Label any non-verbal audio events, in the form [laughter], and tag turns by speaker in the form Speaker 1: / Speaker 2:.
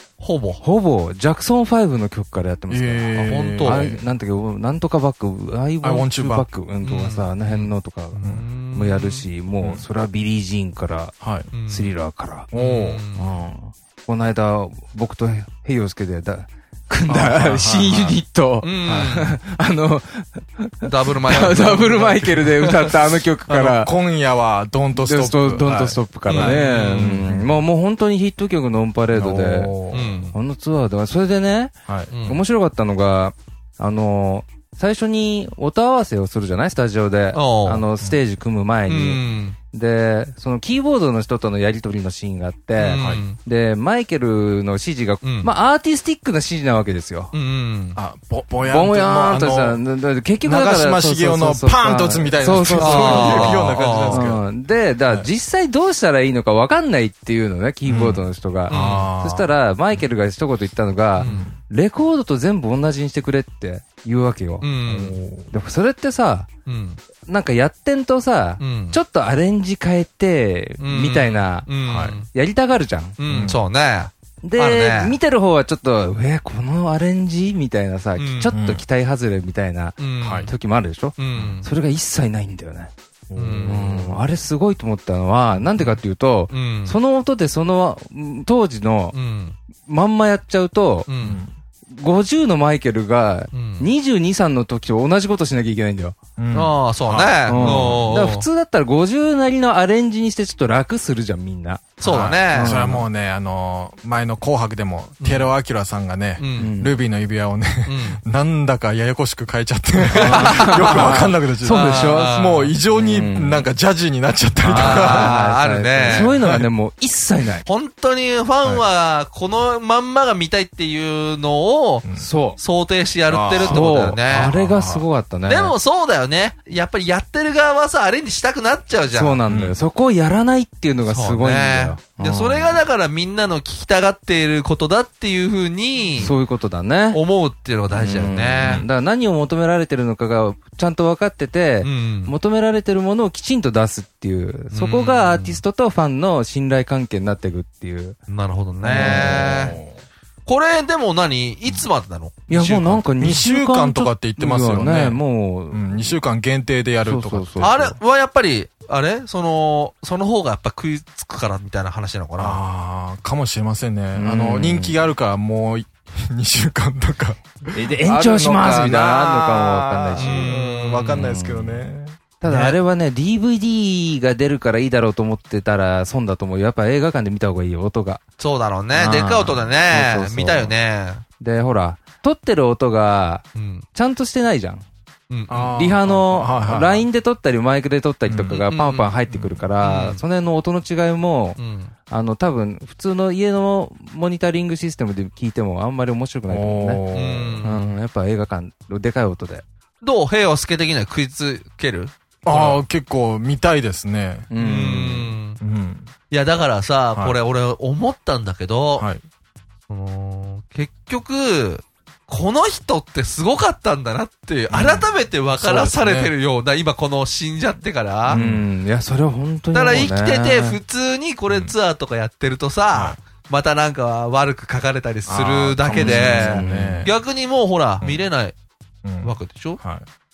Speaker 1: ほぼ。
Speaker 2: ほぼ、ジャクソン5の曲からやってますから。
Speaker 3: え
Speaker 1: あ本
Speaker 3: え
Speaker 1: 当
Speaker 2: あれなんだっけ、なんとかバック、アイ
Speaker 3: want you
Speaker 2: ボンバックうんとか
Speaker 1: うん
Speaker 2: さ、あの辺のとかもやるし、もう、それはビリー・ジーンから、
Speaker 3: はい。
Speaker 1: うん、
Speaker 2: スリラーから、
Speaker 3: おお
Speaker 1: う。ん
Speaker 2: うんこの間、僕とへヘイヨウスケでだ組ん
Speaker 3: あはいはいは
Speaker 2: だ
Speaker 3: い
Speaker 2: 新ユニット、
Speaker 1: う
Speaker 2: あの、
Speaker 1: ん。 [laughs] ダブルマイ
Speaker 2: ダダブルマイケルで歌ったあの曲
Speaker 3: か、
Speaker 2: からら、
Speaker 3: 今夜は、ドントストップ。
Speaker 2: ドンとス
Speaker 3: ッ
Speaker 2: トップからね、うんもうもう本当にヒット曲のオンパレードで、
Speaker 1: う。ん。
Speaker 2: このツアーだから、それでね、
Speaker 3: はい。
Speaker 1: うん
Speaker 2: 面白かったのが、あの、最初に音合わせをするじゃないスタジオで。
Speaker 1: おう
Speaker 2: あの、ステージ組む前
Speaker 1: う
Speaker 2: に。
Speaker 1: ん。
Speaker 2: で、そのキーボードの人とのやりとりのシーンがあって、
Speaker 1: うん
Speaker 2: で、マイケルの指示が、
Speaker 1: うん
Speaker 2: まあ、アーティスティックな指示なわけですよ。
Speaker 1: うん。
Speaker 3: あ、ぼ、ぼやんと。
Speaker 2: ボンヤーンと
Speaker 3: あ
Speaker 2: さ、
Speaker 3: の
Speaker 2: だだ結局だか
Speaker 3: 長
Speaker 2: ら
Speaker 3: 嶋
Speaker 2: そう
Speaker 3: 茂
Speaker 2: そ
Speaker 3: 雄
Speaker 2: うそ
Speaker 3: の
Speaker 2: うそう
Speaker 3: パーンと打つみたいな。
Speaker 2: そうそうそう。
Speaker 3: そう
Speaker 1: あ
Speaker 3: い
Speaker 1: ー
Speaker 3: うような感じなんですけど。
Speaker 2: うんで、だから
Speaker 3: はい
Speaker 2: 実際どうしたらいいのか分かんないっていうのね、キーボードの人が。
Speaker 3: あ
Speaker 2: そ
Speaker 3: ー
Speaker 2: した、ら、マイケルが一言言ったのが、レコードと全部同じにしてくれって言うわけよ
Speaker 1: う。ん。
Speaker 2: でもそれってさ、
Speaker 1: うん。
Speaker 2: なんかやってんとさ、
Speaker 1: うん。
Speaker 2: ちょっとアレンジ変えて、
Speaker 1: うん
Speaker 2: みたいな、
Speaker 1: うん。
Speaker 3: はい
Speaker 2: やりたがるじゃん。
Speaker 1: うん。そうね。ある
Speaker 2: で、
Speaker 1: ね
Speaker 2: 見てる方はちょっと、え、このアレンジみたいなさ、
Speaker 1: うん
Speaker 2: ちょっと期待外れみたいな
Speaker 1: うん。
Speaker 3: はい
Speaker 2: 時もあるでしょ、
Speaker 1: うん。
Speaker 2: それが一切ないんだよね。
Speaker 1: う。
Speaker 2: うんん、あれすごいと思ったのは、なんでかっていうと、
Speaker 1: うん。
Speaker 2: その音でそのうん当時の
Speaker 1: うん。
Speaker 2: まんまやっちゃうと、
Speaker 1: うん。
Speaker 2: 50のマイケルが
Speaker 1: うん
Speaker 2: 22、3の時と同じことしなきゃいけないんだよ。
Speaker 3: うん
Speaker 1: ああ、そうね。
Speaker 2: うん、だ
Speaker 1: おう
Speaker 2: から普通だったら50なりのアレンジにしてちょっと楽するじゃん、みんな。
Speaker 1: そう
Speaker 3: は
Speaker 1: だ
Speaker 3: い
Speaker 1: ね
Speaker 3: そ。れはもうね、あの、前の紅白でも、テロアキラさんがね
Speaker 1: う、ん。
Speaker 2: ん
Speaker 3: ルビーの指輪をね、 [laughs]
Speaker 1: うん。
Speaker 3: なんだかややこしく変えちゃっ
Speaker 2: [laughs]
Speaker 3: て、よくわかんなくなっち
Speaker 2: そう
Speaker 3: ゃっ
Speaker 2: でしょ
Speaker 3: た。
Speaker 1: あー
Speaker 3: もう異常に
Speaker 2: うん
Speaker 3: なんかジャジーになっちゃったりとか。
Speaker 1: あーあるね
Speaker 2: そういうのはね、
Speaker 1: [laughs]
Speaker 2: もう一切ない。
Speaker 1: 本当にファンは、このまんまが見たいっていうのを
Speaker 2: そ
Speaker 1: 想定してやるってるってこと
Speaker 2: そ
Speaker 1: だ
Speaker 2: う
Speaker 1: よ。
Speaker 2: あ
Speaker 1: ね。
Speaker 2: れがすごかったね。
Speaker 1: でも、そうだよね。やっぱりやってる側はさ、アレンジしたくなっちゃうじゃん。
Speaker 2: そうなんだ
Speaker 3: うん
Speaker 2: よ。そこをやらないっていうのがすごいんだよ
Speaker 1: そう。ね
Speaker 2: うん
Speaker 1: で、それがだからみんなの聞きたがっていることだっていうふうに、
Speaker 2: そういうことだね。
Speaker 1: 思うっていうのが大事だよ
Speaker 2: うん
Speaker 1: ね。
Speaker 2: だから何を求められてるのかがちゃんと分かってて
Speaker 1: う、ん。
Speaker 2: 求められてるものをきちんと出すっていう、そこがアーティストとファンの信頼関係になっていくっていう。
Speaker 1: なるほどね。これ、でも何いつまでなの
Speaker 2: いや、もうなんか2
Speaker 3: 2週間とかって言ってますよね
Speaker 2: もう
Speaker 3: う、ん、2週間限定でやるとか。
Speaker 2: そうそうそう
Speaker 1: あれはやっぱり、あれその、その方がやっぱ食いつくからみたいな話なのかな。
Speaker 3: ああ、かもしれませんね。あの、
Speaker 2: うん
Speaker 3: 人気があるからもうい [laughs] 2週間とか。
Speaker 2: えで延長しますみたいなのあんのかもわかんないし。
Speaker 3: うんわかんないですけどね。
Speaker 2: ただあれはね、DVD が出るからいいだろうと思ってたら損だと思うよ。やっぱ映画館で見た方がいいよ、音が。
Speaker 1: そうだろうね
Speaker 2: あ。ー
Speaker 1: でっかい音でね
Speaker 2: そうそうそ。う
Speaker 1: 見たよね。
Speaker 2: で、ほら、撮ってる音が
Speaker 1: うん。
Speaker 2: ちゃんとしてないじゃん。
Speaker 1: うん。
Speaker 3: あー
Speaker 2: リハの
Speaker 3: はいはいはい
Speaker 2: LINE で撮ったりマイクで撮ったりとかがパンパン入ってくるか
Speaker 1: う
Speaker 2: ら、
Speaker 1: ん
Speaker 2: その辺の音の違いも
Speaker 1: う、ん。
Speaker 2: あの、多分、普通の家のモニタリングシステムで聞いてもあんまり面白くないと思うね。
Speaker 3: お
Speaker 1: う
Speaker 3: ー
Speaker 1: ん。
Speaker 2: うん、やっぱ映画館、でかい音で。
Speaker 1: どう平和助的には食いつける
Speaker 3: ああ、結構見たいですね。
Speaker 2: う。
Speaker 1: うんん。
Speaker 3: うん。
Speaker 1: いや、だからさ、
Speaker 3: はい
Speaker 1: これ俺思ったんだけど、
Speaker 3: はい。
Speaker 1: その結局、この人ってすごかったんだなっていう、改めて分からされてるような、今この死んじゃってから。
Speaker 2: うん。いや、それは本当に
Speaker 1: だ
Speaker 2: 思
Speaker 1: か
Speaker 2: う
Speaker 1: ら
Speaker 2: ね。
Speaker 1: 生きてて、普通にこれツアーとかやってるとさ、またなんか悪く書かれたりするだけ
Speaker 3: あーかもしれませ
Speaker 1: で、
Speaker 3: んね
Speaker 1: 逆にもうほら、
Speaker 3: うん
Speaker 1: 見れない
Speaker 3: うん
Speaker 1: わけでしょ
Speaker 3: はい。